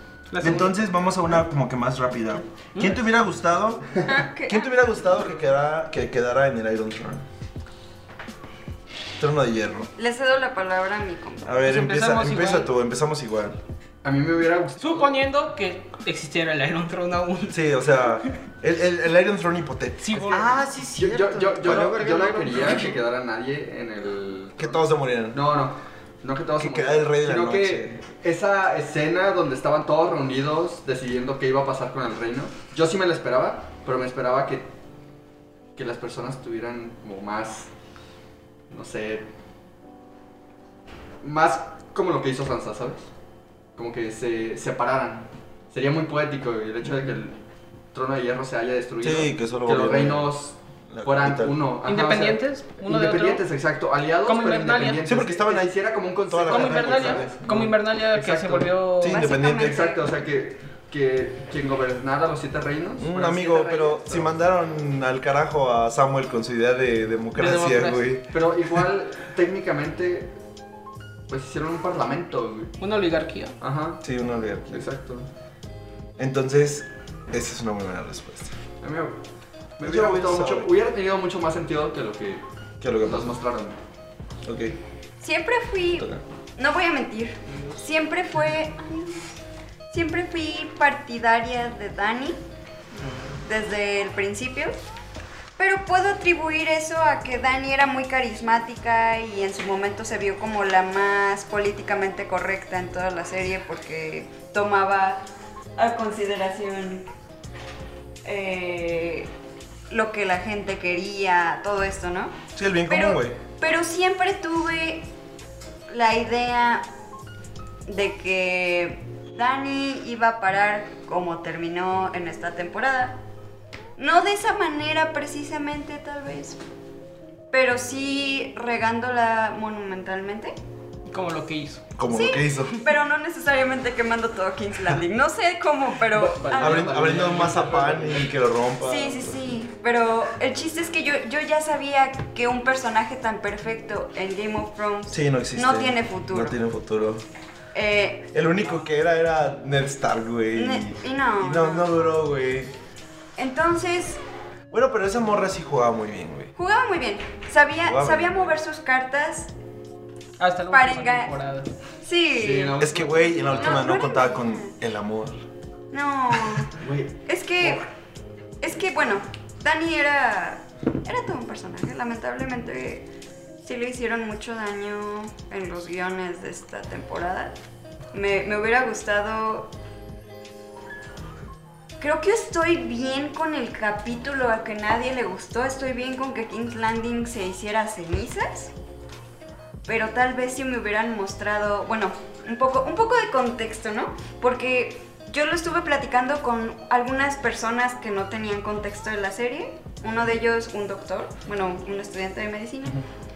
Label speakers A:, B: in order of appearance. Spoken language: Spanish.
A: La segunda.
B: Entonces vamos a una como que más rápida. ¿Quién te hubiera gustado?
C: ¿Qué?
B: ¿Quién te hubiera gustado que quedara, que quedara en el Iron Throne? Trono de hierro.
C: Le cedo la palabra a mi compañero.
B: A ver,
A: Pues
B: empieza,
A: empezamos
B: empieza
A: igual.
B: tú, empezamos igual.
D: A mí me hubiera gustado.
A: Suponiendo que existiera el Iron Throne aún.
B: Sí, o sea, el, el, el Iron Throne hipotético.
A: Sí, boludo.
E: Ah, sí, sí.
D: Yo, yo, yo, yo no, yo no quería que quedara nadie en el.
B: Que todos se murieran.
D: No, no. No que todos
B: Que
D: se
B: quedara el rey de la
D: sino
B: noche.
D: que esa escena donde estaban todos reunidos decidiendo qué iba a pasar con el reino, yo sí me la esperaba, pero me esperaba que, que las personas tuvieran como más, no sé, más como lo que hizo Sansa, ¿sabes? Como que se separaran. Sería muy poético el hecho de que el trono de hierro se haya destruido,
B: Sí, que solo
D: los
B: volviera
D: reinos
B: la
D: fueran
B: capital.
D: uno. ajá, o sea,
A: Ah, Independientes, uno de otro.
D: independientes, exacto. Aliados,
A: Como
D: pero
A: Invernalia.
D: independientes.
B: Sí, porque estaban ahí.
D: Que Hiciera como un
B: Toda la Ajá,
A: Como
D: concepto.
A: Invernalia,
B: exacto.
A: como Invernalia que se
D: Exacto.
A: volvió.
B: Sí, independiente.
D: Exacto, o sea que, que quien gobernara los siete reinos.
B: Un
D: bueno,
B: amigo,
D: siete
B: pero
D: reinos,
B: si mandaron al carajo a Samuel con su idea de
A: De
B: democracia,
A: democracia.
B: güey.
D: Pero igual, técnicamente, pues hicieron un parlamento, güey.
A: Una oligarquía.
D: Ajá,
B: Sí, una oligarquía.
D: exacto.
B: Entonces, esa es una muy buena respuesta.
D: A mí me
B: Yo
D: hubiera gustado
B: pensaba-
D: mucho, hubiera tenido mucho más sentido que lo que
B: ¿Qué es lo que
D: nos
B: pasó?
D: mostraron.
B: Ok,
C: Siempre fui,
B: toca.
C: no voy a mentir, siempre fue, ay, siempre fui partidaria de Dani desde el principio, pero puedo atribuir eso a que Dani era muy carismática y en su momento se vio como la más políticamente correcta en toda la serie porque tomaba a consideración eh, lo que la gente quería, todo esto, ¿no?
B: Sí, el bien común,
C: Pero,
B: güey.
C: pero siempre tuve la idea de que Dani iba a parar como terminó en esta temporada. No de esa manera precisamente, tal vez. Pero sí regándola monumentalmente.
A: Como lo que hizo.
B: Como
C: Sí.
B: lo que hizo.
C: Pero no necesariamente quemando todo King's Landing. No sé cómo, pero...
D: Va- va-
C: algo.
B: Abri- abriendo pues. un mazapán y que lo rompa.
C: Sí, sí, sí. Pero el chiste es que yo, yo ya sabía que un personaje tan perfecto en Game of Thrones
B: Sí, no existe.
C: No tiene futuro.
B: No tiene futuro.
C: Eh,
B: El único que era era Ned Stark, güey.
C: Ne- y no,
B: Y no,
C: no.
B: no duró, güey.
C: entonces,
B: Bueno, pero esa morra sí jugaba muy bien, güey.
C: jugaba muy bien. Sabía,
B: Jugaba
C: sabía
B: bien.
C: mover sus cartas.
A: Hasta la
C: Para
A: última
C: enga-
A: temporada.
C: Sí.
D: Sí,
C: no.
D: no.
B: Es que, güey, en la
C: No,
B: última
C: no
B: no
C: era
B: contaba
C: nada.
B: con el amor.
D: Güey,
C: Es que. Es que, bueno, Dani era. Era todo un personaje. Lamentablemente, sí le hicieron mucho daño en los guiones de esta temporada. Me, me hubiera gustado. Creo que estoy bien con el capítulo a que nadie le gustó. Estoy bien con que King's Landing se hiciera cenizas. pero tal vez si me hubieran mostrado, bueno, un poco, un poco de contexto, ¿no? Porque yo lo estuve platicando con algunas personas que no tenían contexto de la serie, uno de ellos un doctor, bueno, un estudiante de medicina,